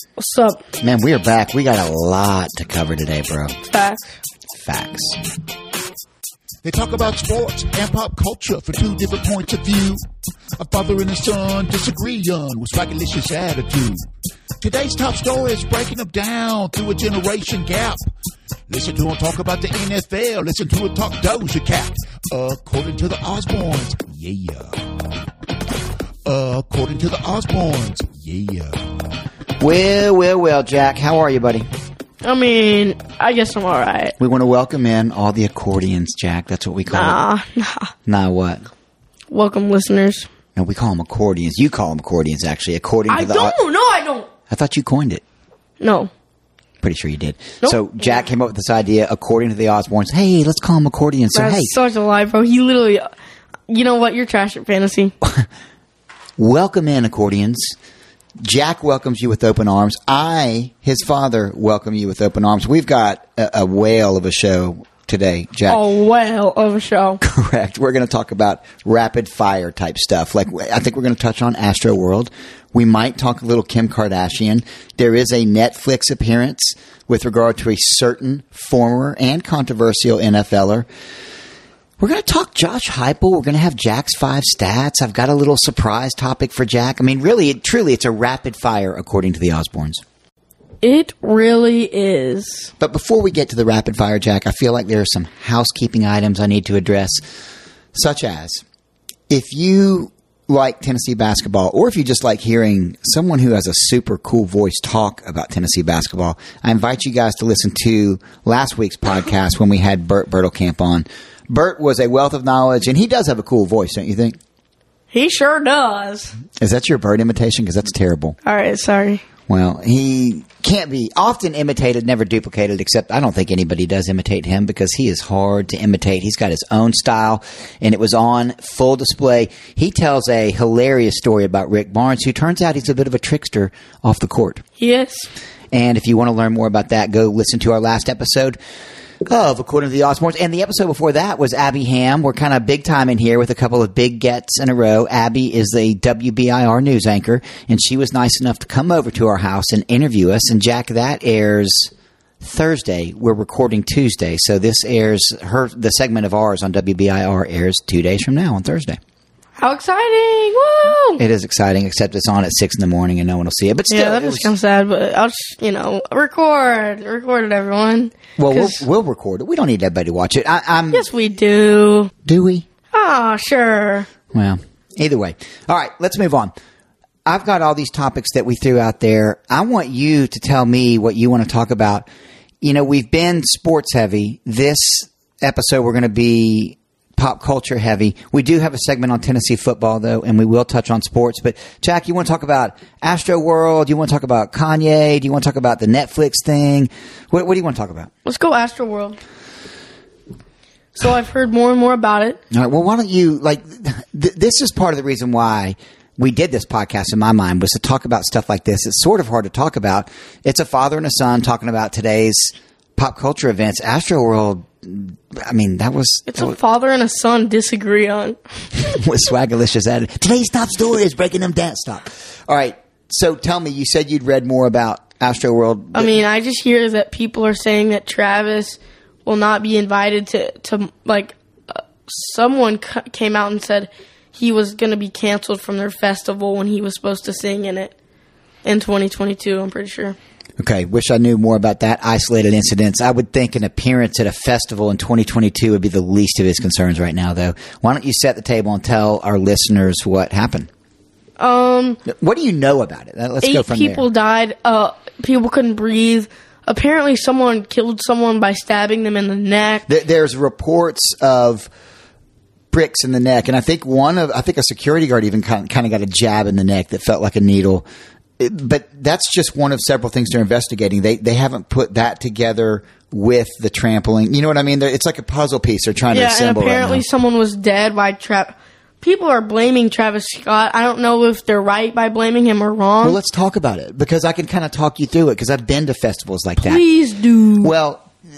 What's up? Man, we are back. We got a lot to cover today, bro. Facts. Facts. They talk about sports and pop culture from two different points of view. A father and a son disagree on with swagalicious attitude. Today's top story is breaking them down through a generation gap. Listen to them talk about the NFL. Listen to them talk Doja Cat. According to the Osbournes, yeah. According to the Osbournes, yeah. Well, well, well, Jack. How are you, buddy? I mean, I guess I'm all right. We want to welcome in all the accordions, Jack. That's what we call them. Ah, nah. Nah, what? Welcome, listeners. No, we call them accordions. You call them accordions, actually. According to I the, don't. No, I don't. I thought you coined it. No. Pretty sure you did. Nope. So Jack came up with this idea, according to the Osbournes. Hey, let's call them accordions. So That's hey, such a lie, bro. He literally. You know what? You're trash at fantasy. welcome in accordions. Jack welcomes you with open arms. I, his father, welcome you with open arms. We've got a, a whale of a show today, Jack. oh, well, of a show. Correct. We're going to talk about rapid fire type stuff. Like I think we're going to touch on Astro World. We might talk a little Kim Kardashian. There is a Netflix appearance with regard to a certain former and controversial NFLer. er. We're going to talk Josh Heupel. We're going to have Jack's five stats. I've got a little surprise topic for Jack. I mean, really, it, truly, it's a rapid fire according to the Osbournes. It really is. But before we get to the rapid fire, Jack, I feel like there are some housekeeping items I need to address, such as if you like Tennessee basketball, or if you just like hearing someone who has a super cool voice talk about Tennessee basketball, I invite you guys to listen to last week's podcast when we had Bert Bertelkamp on. Bert was a wealth of knowledge, and he does have a cool voice, don't you think? He sure does. Is that your Bert imitation? Because that's terrible. All right, sorry. Well, he can't be often imitated, never duplicated, except I don't think anybody does imitate him because he is hard to imitate. He's got his own style, and it was on full display. He tells a hilarious story about Rick Barnes, who turns out he's a bit of a trickster off the court. Yes. And if you want to learn more about that, go listen to our last episode of According to the Osbournes. And the episode before that was Abby Ham. We're kind of big time in here with a couple of big gets in a row. Abby is the WBIR news anchor, and she was nice enough to come over to our house and interview us. And Jack, that airs Thursday. We're recording Tuesday, so this airs her the segment of ours on WBIR airs two days from now on Thursday. How exciting! Woo! It is exciting, except it's on at six in the morning and no one will see it. But still, yeah, that it just was- kind of sad, but I'll just, you know, record. Record it, everyone. well, we'll 'Cause- we'll record it. We don't need everybody to watch it. I, I'm Yes, we do. do we? Ah, sure. Well, either way. All right, let's move on. I've got all these topics that we threw out there. I want you to tell me what you want to talk about. You know, we've been sports heavy. This episode, we're going to be pop culture heavy. We do have a segment on Tennessee football, though, and we will touch on sports. But, Jack, you want to talk about Astro World? You want to talk about Kanye? Do you want to talk about the Netflix thing? What, what do you want to talk about? Let's go Astroworld. So I've heard more and more about it. All right. Well, why don't you like? Th- this is part of the reason why we did this podcast. In my mind, was to talk about stuff like this. It's sort of hard to talk about. It's a father and a son talking about today's pop culture events. Astroworld. I mean, that was It's a father and a son disagree on. was swagalicious added. Today's top story is breaking them down. Stop. All right. So tell me, you said you'd read more about Astroworld. I mean, I just hear that people are saying that Travis will not be invited to to like. Uh, someone c- came out and said he was going to be canceled from their festival when he was supposed to sing in it in 2022. I'm pretty sure. Okay, wish I knew more about that isolated incidents. I would think an appearance at a festival in 2022 would be the least of his concerns right now, though. Why don't you set the table and tell our listeners what happened? Um, What do you know about it? Uh, Let's go eight from people there. died. Uh, people couldn't breathe. Apparently, someone killed someone by stabbing them in the neck. There- There's reports of bricks in the neck, and I think one of I think a security guard even kind kind of got a jab in the neck that felt like a needle. It- but that's just one of several things they're investigating. They they haven't put that together with the trampling. You know what I mean? They're, it's like a puzzle piece they're trying to Yeah, and assemble. right apparently now. someone was dead by Travis. People are blaming Travis Scott. I don't know if they're right by blaming him or wrong. Well, let's talk about it because I can kind of talk you through it because I've been to festivals like that. Please do. Well,